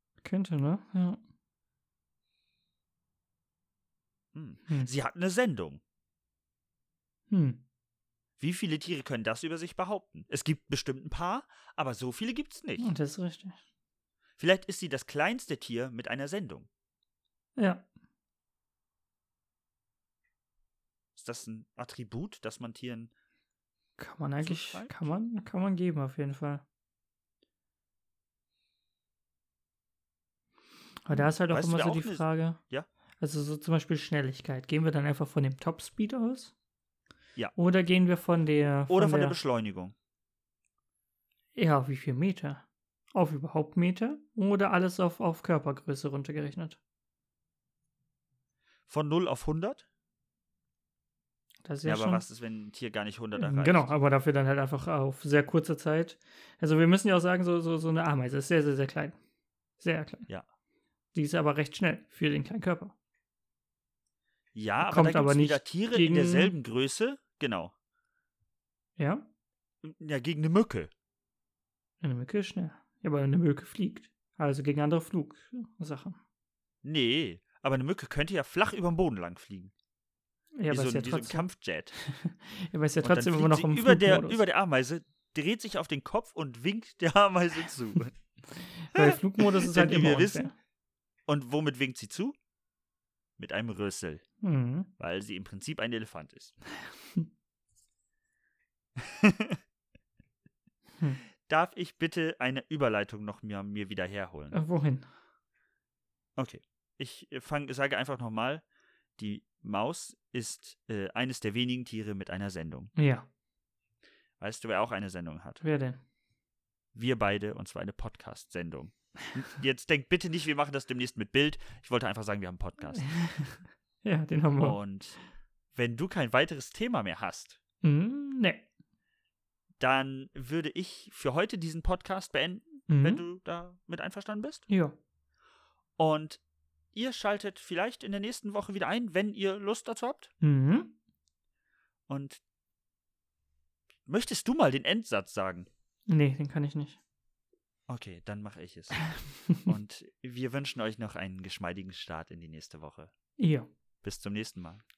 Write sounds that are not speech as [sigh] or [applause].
Könnte, ne? Ja. Hm. Hm. Sie hat eine Sendung. Hm. Wie viele Tiere können das über sich behaupten? Es gibt bestimmt ein paar, aber so viele gibt's nicht. Ja, Hm, Das ist richtig. Vielleicht ist sie das kleinste Tier mit einer Sendung. Ja. Ist das ein Attribut, dass man Tieren. Kann man eigentlich, Zuschreibt? kann man, kann man geben auf jeden Fall. Aber da ist halt auch Hm, Weißt du, immer wer so auch die eine- Frage. Ja? Also so zum Beispiel Schnelligkeit. Gehen wir dann einfach von dem Topspeed aus? Ja. Oder gehen wir von der Oder von der Beschleunigung. Ja, wie viel Meter? Auf überhaupt Meter? Oder alles auf, auf Körpergröße runtergerechnet? Von 0 auf 100? Das ist ja, Ja, aber schon. was ist, wenn ein Tier gar nicht 100 erreicht? Genau, aber dafür dann halt einfach auf sehr kurze Zeit. Also wir müssen ja auch sagen, so, so, so eine Ameise ist sehr, sehr, sehr klein. Sehr klein. Ja. Die ist aber recht schnell für den kleinen Körper. Ja, aber Hm, Kommt da gibt's aber nicht wieder Tiere in gegen- derselben Größe. Genau. Hm, Ja? 'ne Ja, gegen eine Mücke. Eine Mücke ist schnell. Ja, aber eine Mücke fliegt. Also gegen andere Flugsachen. Nee, aber eine Mücke könnte ja flach über den Boden lang fliegen. Ja, wie aber so, ist ja ein- wie so ein trotzdem, Kampfjet. ja, aber ist ja Und dann trotzdem immer fliegt noch sie im über der, Flugmodus. über der Ameise, dreht sich auf den Kopf und winkt der Ameise [laughs] zu. [laughs] Weil Flugmodus ist Denn halt wie immer wir wissen- unfair. Und womit winkt sie zu? Mit einem Rüssel, Mhm. weil sie im Prinzip ein Elefant ist. Hm. [laughs] Darf ich bitte eine Überleitung noch mir, mir wieder herholen? Äh, wohin? Okay. Ich äh, fang, sage einfach nochmal, die Maus ist äh, eines der wenigen Tiere mit einer Sendung. Ja, Weißt du, wer auch eine Sendung hat? wer denn? Wir beide, und zwar eine Podcast-Sendung. Jetzt denkt bitte nicht, wir machen das demnächst mit Bild. Ich wollte einfach sagen, wir haben einen Podcast. [laughs] ja, den haben wir. Und wenn du kein weiteres Thema mehr hast, Mhm, nee. dann würde ich für heute diesen Podcast beenden, Mhm. wenn du damit einverstanden bist. Ja. Und ihr schaltet vielleicht in der nächsten Woche wieder ein, wenn ihr Lust dazu habt. Mhm. Und möchtest du mal den Endsatz sagen? Nee, den kann ich nicht. [laughs] Okay, dann mache ich es. Und wir wünschen euch noch einen geschmeidigen Start in die nächste Woche. ja. Bis zum nächsten Mal.